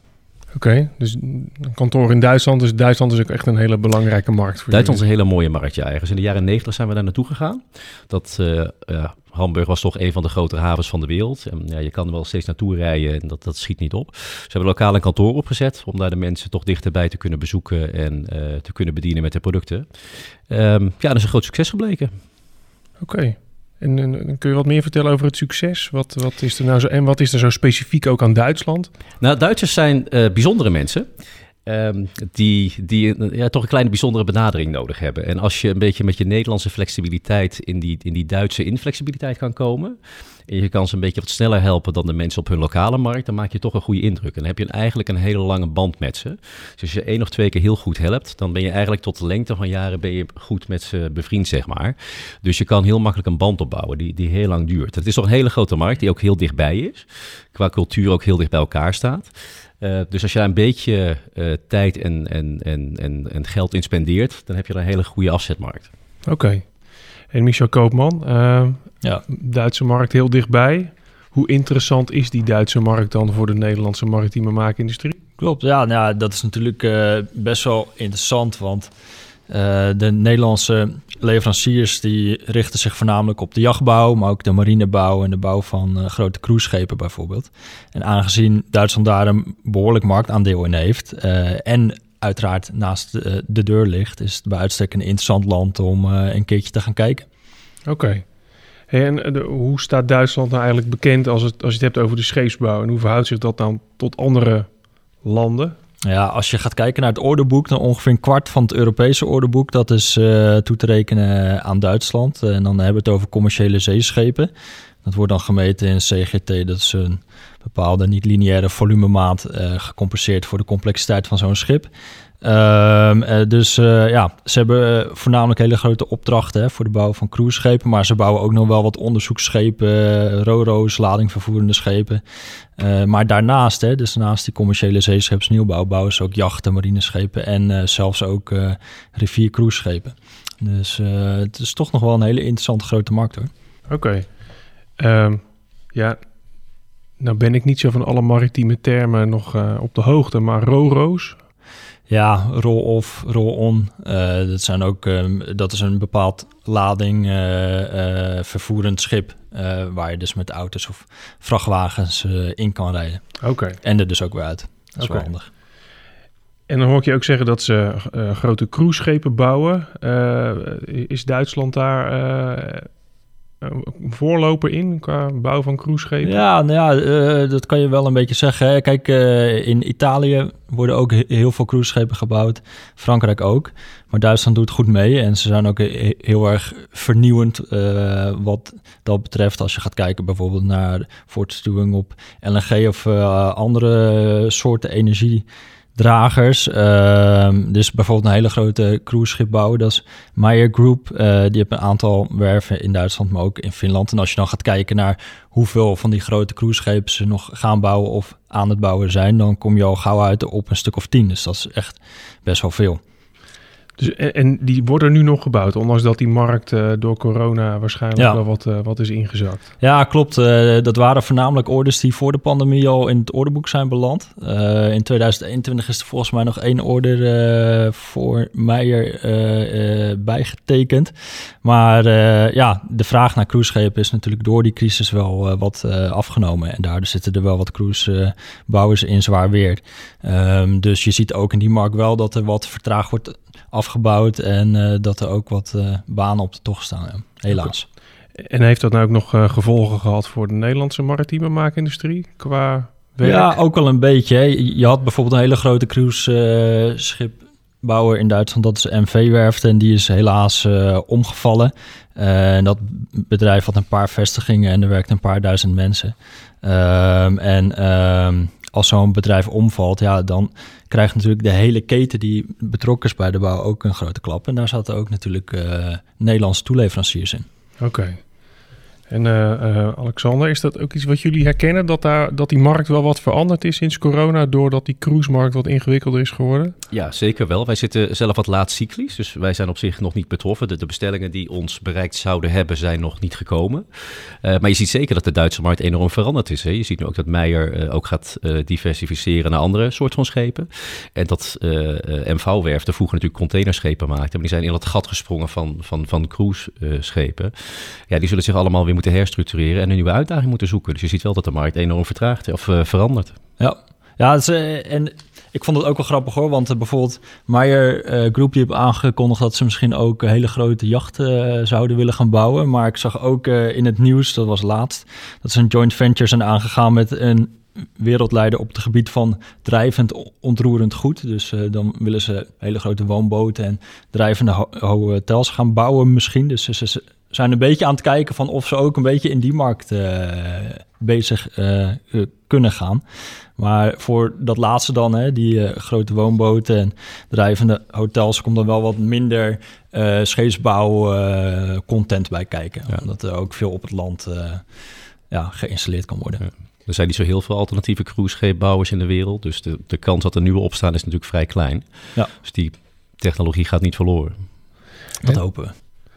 Oké, okay, dus een kantoor in Duitsland. Dus Duitsland is ook echt een hele belangrijke markt voor Duitsland is een hele mooie markt, ja. Ergens in de jaren negentig zijn we daar naartoe gegaan. Dat, uh, uh, Hamburg was toch een van de grotere havens van de wereld. En, ja, je kan er wel steeds naartoe rijden en dat, dat schiet niet op. Ze hebben lokaal een kantoor opgezet om daar de mensen toch dichterbij te kunnen bezoeken en uh, te kunnen bedienen met de producten. Um, ja, dat is een groot succes gebleken. Oké. Okay. En, kun je wat meer vertellen over het succes? Wat, wat is er nou zo, en wat is er zo specifiek ook aan Duitsland? Nou, Duitsers zijn uh, bijzondere mensen. Um, die, die ja, toch een kleine bijzondere benadering nodig hebben. En als je een beetje met je Nederlandse flexibiliteit in die, in die Duitse inflexibiliteit kan komen. En je kan ze een beetje wat sneller helpen dan de mensen op hun lokale markt. Dan maak je toch een goede indruk. En dan heb je eigenlijk een hele lange band met ze. Dus als je één of twee keer heel goed helpt. Dan ben je eigenlijk tot de lengte van jaren ben je goed met ze bevriend, zeg maar. Dus je kan heel makkelijk een band opbouwen die, die heel lang duurt. Het is toch een hele grote markt die ook heel dichtbij is. Qua cultuur ook heel dicht bij elkaar staat. Uh, dus als je daar een beetje uh, tijd en, en, en, en, en geld in spendeert, dan heb je daar een hele goede afzetmarkt. Oké. Okay. En Michel Koopman, uh, ja. Duitse markt heel dichtbij. Hoe interessant is die Duitse markt dan voor de Nederlandse maritieme maakindustrie? Klopt, ja, nou, dat is natuurlijk best wel interessant, want de Nederlandse leveranciers die richten zich voornamelijk op de jachtbouw, maar ook de marinebouw en de bouw van uh, grote cruiseschepen bijvoorbeeld. En aangezien Duitsland daar een behoorlijk marktaandeel in heeft uh, en uiteraard naast de, de, deur ligt, is het bij uitstek een interessant land om een keertje te gaan kijken. Oké. En hoe staat Duitsland nou eigenlijk bekend als, het, als je het hebt over de scheepsbouw? En hoe verhoudt zich dat dan tot andere landen? Ja, als je gaat kijken naar het orderboek, dan ongeveer een kwart van het Europese orderboek, dat is uh, toe te rekenen aan Duitsland. En dan hebben we het over commerciële zeeschepen. Dat wordt dan gemeten in CGT, dat is een bepaalde niet-lineaire volumemaat uh, gecompenseerd voor de complexiteit van zo'n schip. Um, uh, dus uh, ja, ze hebben voornamelijk hele grote opdrachten hè, voor de bouw van cruiseschepen. Maar ze bouwen ook nog wel wat onderzoeksschepen, roro's, ladingvervoerende schepen. Maar daarnaast, hè, dus naast die commerciële zeeschepsnieuwbouw, bouwen ze ook jachten, marineschepen en zelfs ook riviercruiseschepen. Dus het is toch nog wel een hele interessante grote markt hoor. Oké. Okay. Um, ja, nou ben ik niet zo van alle maritieme termen nog op de hoogte, maar roro's, ja, roll-off, roll-on. Uh, dat, zijn ook, um, dat is een bepaald lading uh, uh, vervoerend schip. waar je dus met auto's of vrachtwagens in kan rijden. Oké. Okay. En er dus ook weer uit. Dat is okay. wel handig. En dan hoor ik je ook zeggen dat ze grote cruiseschepen bouwen. is Duitsland daar voorloper in qua bouw van cruiseschepen? Ja, nou ja, uh, dat kan je wel een beetje zeggen. Hè. Kijk, uh, in Italië worden ook heel veel cruiseschepen gebouwd. Frankrijk ook. Maar Duitsland doet goed mee. En ze zijn ook heel erg vernieuwend wat dat betreft. Als je gaat kijken bijvoorbeeld naar voortstuwing op LNG of andere soorten energie dragers. Uh, dus bijvoorbeeld een hele grote cruiseschip bouwen. Dat is Meyer Group. Uh, die heeft een aantal werven in Duitsland, maar ook in Finland. En als je dan gaat kijken naar hoeveel van die grote cruiseschepen ze nog gaan bouwen of aan het bouwen zijn, dan kom je al gauw uit op een stuk of tien. Dus dat is echt best wel veel. Dus, en, die worden nu nog gebouwd, ondanks dat die markt uh, door corona waarschijnlijk ja. wel wat, uh, wat is ingezakt. Ja, klopt. Uh, dat waren voornamelijk orders die voor de pandemie al in het orderboek zijn beland. in 2021 is er volgens mij nog één order voor Meijer bijgetekend. Maar ja, de vraag naar cruiseschepen is natuurlijk door die crisis wel wat afgenomen. En daardoor zitten er wel wat cruisebouwers in zwaar weer. Um, dus je ziet ook in die markt wel dat er wat vertraagd wordt afgebouwd en uh, dat er ook wat uh, banen op de tocht staan. Ja. Helaas. En heeft dat nou ook nog uh, gevolgen gehad voor de Nederlandse maritieme maakindustrie qua werk? Ja, ook wel een beetje. Hè. Je had bijvoorbeeld een hele grote cruiseschip bouwer in Duitsland, dat is MV Werft. En die is helaas omgevallen. en dat bedrijf had een paar vestigingen en er werkten een paar duizend mensen. Ehm, en ehm, als zo'n bedrijf omvalt, ja, dan krijgt natuurlijk de hele keten die betrokken is bij de bouw ook een grote klap. En daar zaten ook natuurlijk uh, Nederlandse toeleveranciers in. Oké. En uh, uh, Alexander, is dat ook iets wat jullie herkennen? Dat, daar, dat die markt wel wat veranderd is sinds corona, doordat die cruisemarkt wat ingewikkelder is geworden? Ja, zeker wel. Wij zitten zelf wat laat cyclisch, dus wij zijn op zich nog niet betroffen. De, de bestellingen die ons bereikt zouden hebben, zijn nog niet gekomen. Uh, maar je ziet zeker dat de Duitse markt enorm veranderd is. Hè? Je ziet nu ook dat Meijer ook gaat diversificeren naar andere soorten van schepen. En dat MV-werften vroeger natuurlijk containerschepen maakten. Maar die zijn in dat gat gesprongen van, van, van cruiseschepen. ja, die zullen zich allemaal weer moeten herstructureren en een nieuwe uitdaging moeten zoeken. Dus je ziet wel dat de markt enorm vertraagt of uh, verandert. Ja, ja uh, en ik vond het ook wel grappig hoor, want uh, bijvoorbeeld Meyer Group die heeft aangekondigd dat ze misschien ook hele grote jachten zouden willen gaan bouwen. Maar ik zag ook in het nieuws, dat was laatst, dat ze een joint venture zijn aangegaan met een wereldleider op het gebied van drijvend ontroerend goed. Dus dan willen ze hele grote woonboten en drijvende ho hotels gaan bouwen misschien. Dus ze, zijn een beetje aan het kijken van of ze ook een beetje in die markt uh, bezig uh, kunnen gaan. Maar voor dat laatste dan, hè, die uh, grote woonboten en drijvende hotels, komt dan wel wat minder scheepsbouw content bij kijken. Ja. Omdat er ook veel op het land ja, geïnstalleerd kan worden. Ja. Er zijn niet zo heel veel alternatieve cruisescheepbouwers in de wereld. Dus de, de kans dat er nieuwe opstaan is natuurlijk vrij klein. Ja. Dus die technologie gaat niet verloren. Dat hopen we.